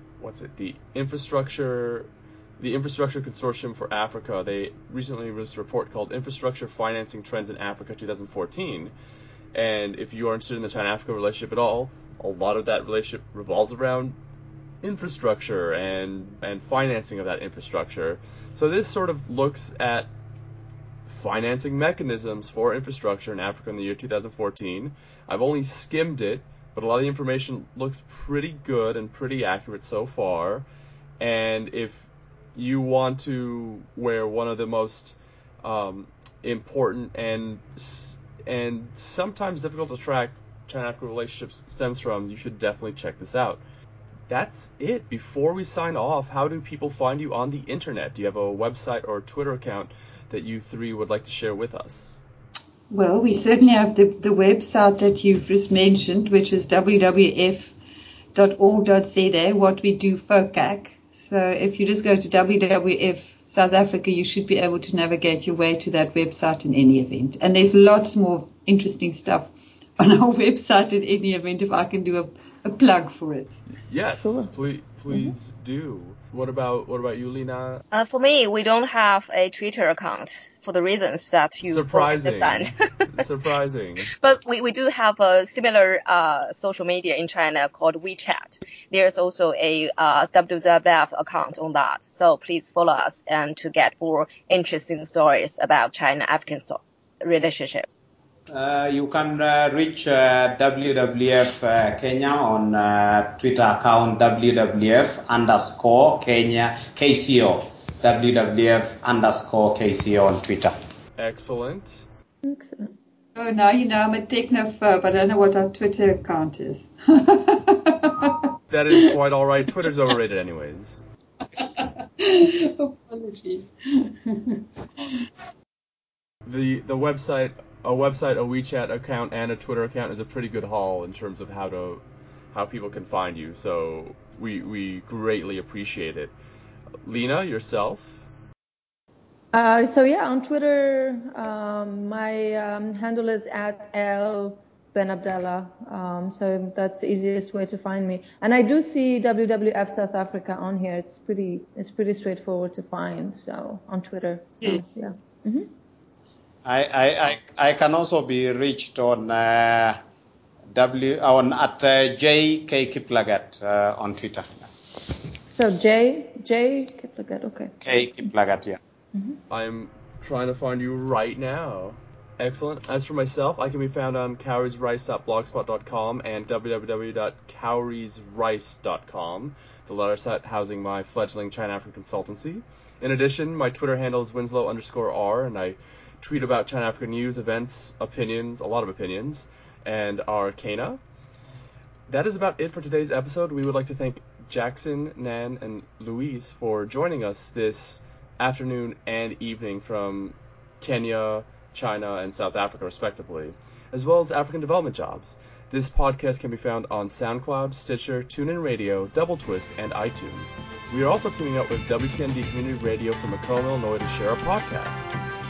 what's it, the infrastructure. The Infrastructure Consortium for Africa, they recently released a report called Infrastructure Financing Trends in Africa 2014. And if you are interested in the China Africa relationship at all, a lot of that relationship revolves around infrastructure and and financing of that infrastructure. So this sort of looks at financing mechanisms for infrastructure in Africa in the year 2014. I've only skimmed it, but a lot of the information looks pretty good and pretty accurate so far. And if you want to where one of the most um, important and and sometimes difficult to track China Africa relationships stems from, you should definitely check this out. that's it. Before we sign off, how do people find you on the internet? Do you have a website or a Twitter account that you three would like to share with us? Well, we certainly have the, the website that you've just mentioned, which is wwf.org.za, what we do FOCAC. So if you just go to WWF South Africa, you should be able to navigate your way to that website in any event. And there's lots more interesting stuff on our website in any event if I can do a, a plug for it. Yes, Sure. please, please mm-hmm. do. What about what about you, Lena? Uh, for me, we don't have a Twitter account for the reasons that you Surprising. understand. Surprising. But we, we do have a similar uh, social media in China called WeChat. There's also a uh, WWF account on that. So please follow us and to get more interesting stories about China African sto- relationships. Uh, you can uh, reach uh, WWF uh, Kenya on uh, Twitter account WWF underscore Kenya KCO. WWF underscore KCO on Twitter. Excellent. Excellent. Oh, now you know I'm a technophobe. I don't know what our Twitter account is. That is quite all right. Twitter's overrated, anyways. Apologies. The the website, a website, a WeChat account, and a Twitter account is a pretty good haul in terms of how to how people can find you. So we we greatly appreciate it. Lina, yourself. Uh, so yeah, on Twitter, um, my um, handle is at L Benabdallah. Um, so that's the easiest way to find me. And I do see WWF South Africa on here. It's pretty, it's pretty straightforward to find. So on Twitter. So, Yes. Yeah. hmm I, I, I, I can also be reached on uh, W on at uh, JK Kiplagat uh, on Twitter. So J J Kiplagat. Okay. K Kiplagat, yeah. I'm trying to find you right now. Excellent. As for myself, I can be found on cowriesrice.blogspot.com and www.cowriesrice.com, the latter site housing my fledgling China Africa consultancy. In addition, my Twitter handle is Winslow underscore R, and I tweet about China Africa news, events, opinions, a lot of opinions, and Arcana. That is about it for today's episode. We would like to thank Jackson, Nan, and Louise for joining us this afternoon and evening from Kenya, China, and South Africa, respectively, as well as African development jobs. This podcast can be found on SoundCloud, Stitcher, TuneIn Radio, Double Twist, and iTunes. We are also teaming up with WTND Community Radio from Macomb, Illinois to share our podcast.